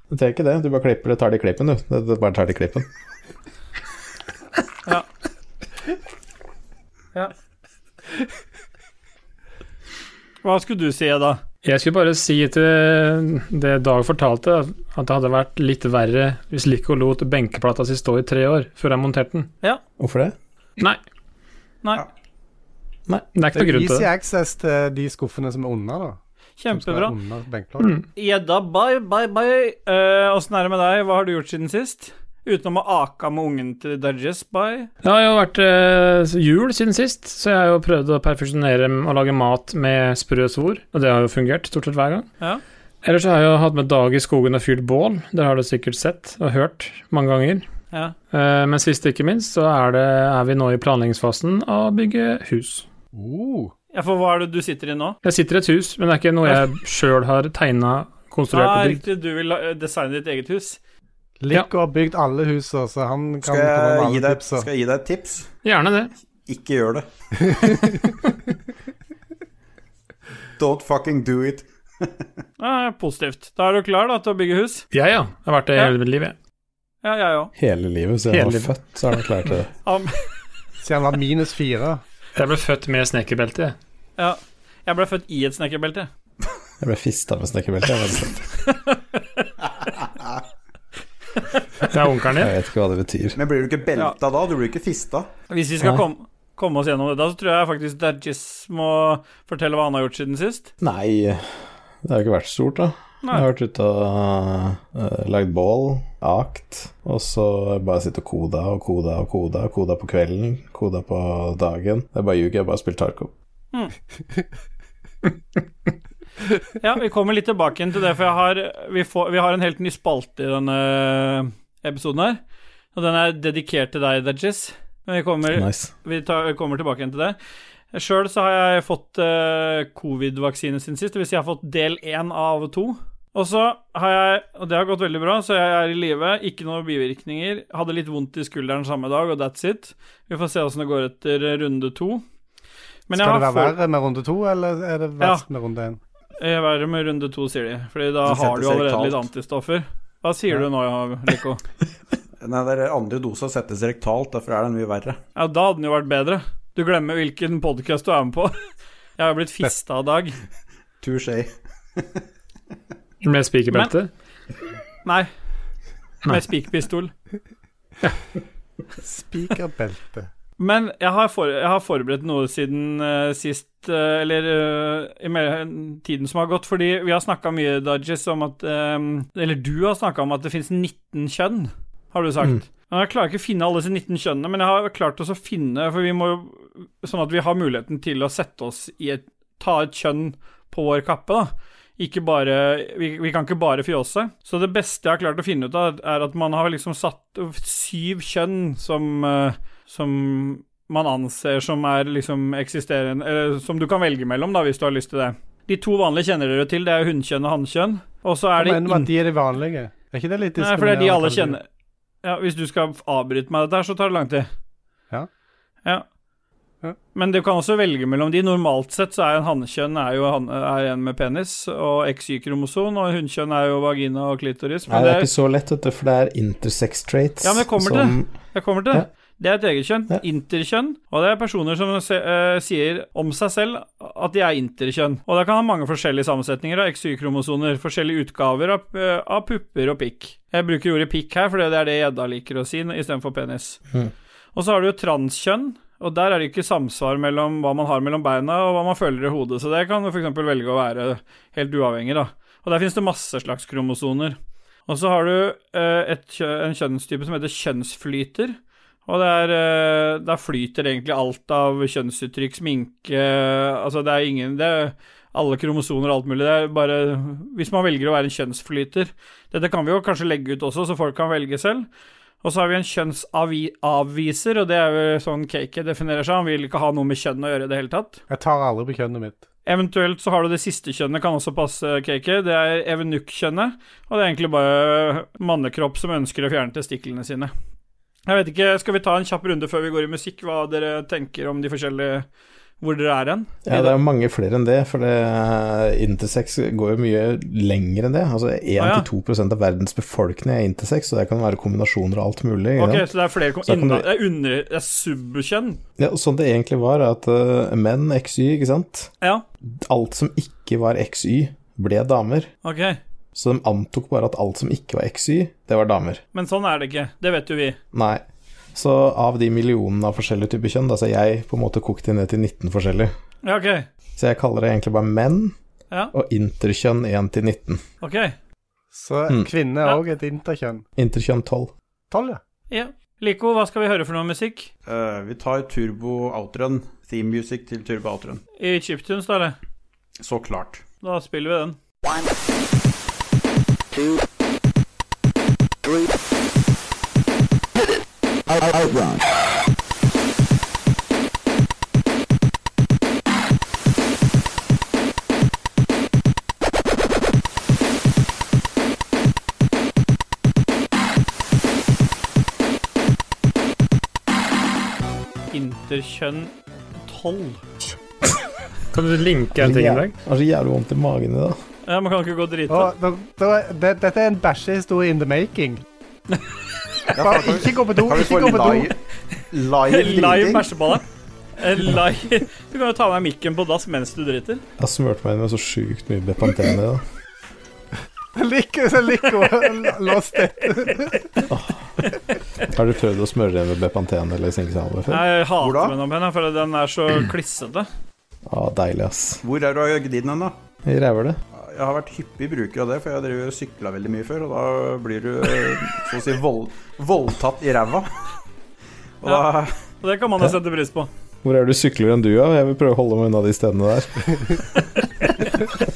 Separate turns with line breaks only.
Du trenger ikke det, du bare klipper det, tar det i klippen, du. Det, det bare tar det i klippen.
Ja. ja. Hva skulle du si, da?
Jeg skulle bare si til det Dag fortalte, at det hadde vært litt verre hvis Lico lot benkeplata si stå i tre år før han monterte den.
Hvorfor det?
Nei.
Nei,
Nei.
Det er ikke noe grunn til
Easy
det.
access til de skuffene som er unna, da. Som skal
kjempebra.
være Under benkplaten.
Mm.
Gjedda, bye, bye, bye. Eh, Åssen er det med deg? Hva har du gjort siden sist? Utenom å aka med ungen til Dudges, bye.
Det har jo vært eh, jul siden sist, så jeg har jo prøvd å perfeksjonere og lage mat med sprø svor, og det har jo fungert stort sett hver gang.
Ja.
Ellers så har jeg jo hatt med Dag i skogen og fyrt bål, det har du sikkert sett og hørt mange ganger.
Ja.
Eh, Men sist ikke minst, så er, det, er vi nå i planleggingsfasen av å bygge hus.
Oh.
ja, for hva er det du sitter i nå?
Jeg sitter i et hus, men det er ikke noe jeg sjøl har tegna, konstruert
Ah,
og bygd.
riktig, du vil eh, designe ditt eget hus?
Lico har bygd alle husa, så han kan
Skal
komme
jeg,
med
gi
alle altså.
deg,
tipsa.
skal jeg gi deg et tips?
Gjerne det.
Ikke gjør det. Don't fucking do it.
Ja, positivt. Da er du klar da, til å bygge hus?
Jeg, ja. Jeg har vært det
Ja.
hele mitt liv, jeg.
Ja, jeg òg.
Hele livet siden han
Hele
var
livet.
født, så er han klar til det.
Siden han var minus fire.
Jeg ble født med snekkerbelte. jeg.
Ja. Jeg ble født i et snekkerbelte.
Jeg ble fista med snekkerbelte. Jeg, altså. vet ikke-
Det er onkelen
jeg
din.
vet ikke hva det betyr.
Men blir du ikke belta da? Du blir ikke fista?
Hvis vi skal
Ja.
komme, komme oss gjennom dette, så tror jeg faktisk Dudges må fortelle hva han har gjort siden sist.
Nei, det har jo ikke vært stort, da.
Nei.
Jeg har vært ute og øh, lagd bål, akt, og så bare sitte og koda og koda og koda. Koda på kvelden, koda på dagen. Det er bare ljug, jeg har bare spilt Tarko.
Ja, vi kommer litt tilbake igjen til det, for jeg har, vi, får, vi har en helt ny spalte i denne episoden her. Og den er dedikert til deg, Dudges. Men vi kommer,
Nice.
vi tar, kommer tilbake igjen til det. Sjøl så har jeg fått eh, covid-vaksine siden sist, det vil Si jeg har fått del én av to. Og så har jeg, og det har gått veldig bra, så jeg er i live, ikke noen bivirkninger. Hadde litt vondt i skulderen samme dag, og that's it. Vi får se åssen det går etter eh, runde to. Men
Skal det være
fått-
verre med runde to, eller er det verst med runde én?
Eh, Verre med runde to, sier de. Fordi da
Den
har
setter
du
seg
allerede
kaldt.
litt antistoffer. Hva sier du nå, ja, Lico?
Nei, det er andre dosa settes rektalt, derfor er den mye verre.
Ja, da hadde den jo vært bedre. Du glemmer hvilken podkast du er med på. Jeg har blitt fista av Dag.
Touché.
Med spikerbelte.
Nei.
Nei.
Med spikerpistol.
Spikerbelte.
Men jeg har, for, jeg har forberedt noe siden eh, sist, eh, eller eh, i mell- tiden som har gått, fordi vi har snakka mye, Dodges, om at eh, Eller du har snakka om at det fins 19 kjønn, har du sagt.
Mm.
Men Jeg klarer ikke å finne alle disse 19 kjønnene, men jeg har klart oss å finne For vi må jo Sånn at vi har muligheten til å sette oss i et Ta et kjønn på vår kappe, da. Ikke bare Vi, vi kan ikke bare fjåse. Så det beste jeg har klart å finne ut av, er at man har liksom satt syv kjønn som eh, som man anser som er liksom eksisterende Eller som du kan velge mellom, da, hvis du har lyst til det. De to vanlige kjenner dere til, det er hunnkjønn og hannkjønn. Og så er det
Men
in...
at de er de vanlige. Er ikke det litt
Nei,
diskriminerende?
for det er de alle
kanskje?
kjenner Ja, hvis du skal avbryte meg dette her, så tar det lang tid.
Ja.
Ja.
Ja.
Men du kan også velge mellom de. Normalt sett så er en hannkjønn er jo han, er en med penis og XY-kromoson, og hunnkjønn er jo vagina og klitoris.
Nei,
Men
det
det
er ikke så lett, vet du, for det er intersex traits
Ja, men jeg kommer til
som
jeg kommer til det. Det er et eget kjønn.
Ja.
Interkjønn. Og det er personer som se, eh, sier om seg selv at de er interkjønn. Og det kan ha mange forskjellige sammensetninger av XY-kromosoner. Forskjellige utgaver av, eh, av pupper og pikk. Jeg bruker ordet pikk her, for det er det gjedda liker å si istedenfor penis.
Mhm.
Og så har du jo transkjønn. Og der er det ikke samsvar mellom hva man har mellom beina og hva man føler i hodet, så det kan du f.eks. velge å være helt uavhengig, da. Og der finnes det masse slags kromosoner. Og så har du eh, et, kjø- en kjønnstype som heter kjønnsflyter. Og det er, eh, der flyter egentlig alt av kjønnsuttrykk, sminke Altså, det er ingen det er Alle kromosoner og alt mulig. Det er bare Hvis man velger å være en kjønnsflyter Dette kan vi jo kanskje legge ut også, så folk kan velge selv. Og så har vi en kjønnsavviser, og det er jo sånn Kake definerer seg. Han vil ikke ha noe med kjønn å gjøre i det hele tatt.
Jeg tar aldri på kjønnet mitt.
Eventuelt så har du det siste kjønnet, kan også passe KK. Det er evenukk-kjønnet, og det er egentlig bare mannekropp som ønsker å fjerne testiklene sine. Jeg vet ikke, Skal vi ta en kjapp runde før vi går i musikk, hva dere tenker om de forskjellige Hvor dere er hen?
Ja, det er mange flere enn det, for det, intersex går jo mye lenger enn det. Altså 1-2
Ah, ja.
av verdens befolkning er intersex, og det kan være kombinasjoner av alt mulig. ikke
Ok,
sant?
Så det er flere kom
Så kan
inna,
du-
det er under, det er subkjønn?
Ja, og sånn det egentlig var, er at eh, menn, XY, ikke sant
Ja,
Alt som ikke var XY, ble damer.
ok.
Så de antok bare at alt som ikke var XY, det var damer.
Men sånn er det ikke. Det vet jo vi.
Nei. Så av de millionene av forskjellige typer kjønn, da så er jeg på en måte kokt det ned til 19 forskjellige.
Ja, ok.
Så jeg kaller det egentlig bare menn,
Ja.
og interkjønn 1 til 19.
ok.
Så
Mm.
kvinne er
Ja.
òg et interkjønn.
Interkjønn 12.
Tolv, ja.
Ja. Lico, hva skal vi høre for noe musikk?
Eh, vi tar Turbo Outrun. Theme music til Turbo Outrun.
I Chiptunes, da, eller?
Så klart.
Da spiller vi den. Interkjønn 12.
Kan du linke en ting i dag?
Jeg har så jævlig vondt i magen i dag.
Ja, man kan ikke gå drita.
Og, da, da, det, dette er en bæsjehistorie in the making. Bare ikke gå på do,
Kan vi få
ikke gå på do.
live, live
Live
leading?
bæsjeballer. Eh, Live. Du kan jo ta med mikken på dass mens du driter.
Jeg har smurt meg inn med så sjukt mye Bepantene i dag.
Lico, så Lico lost it.
Har du prøvd å smøre deg med Bepantene eller sinkesalve før?
Jeg
Hvor da?
hater den om henne, for den er så klissete.
Ja, Ah, deilig, ass.
Hvor er du av øyediden hen, da?
Jeg ræver det.
Jeg har vært hyppig bruker av det, for jeg driver og sykla veldig mye før, og da blir du eh, så å si vold, voldtatt i ræva. Og da
Og det kan man jo sette pris på.
Hvor er du sykler enn du av? Jeg vil prøve å holde meg unna de stedene der.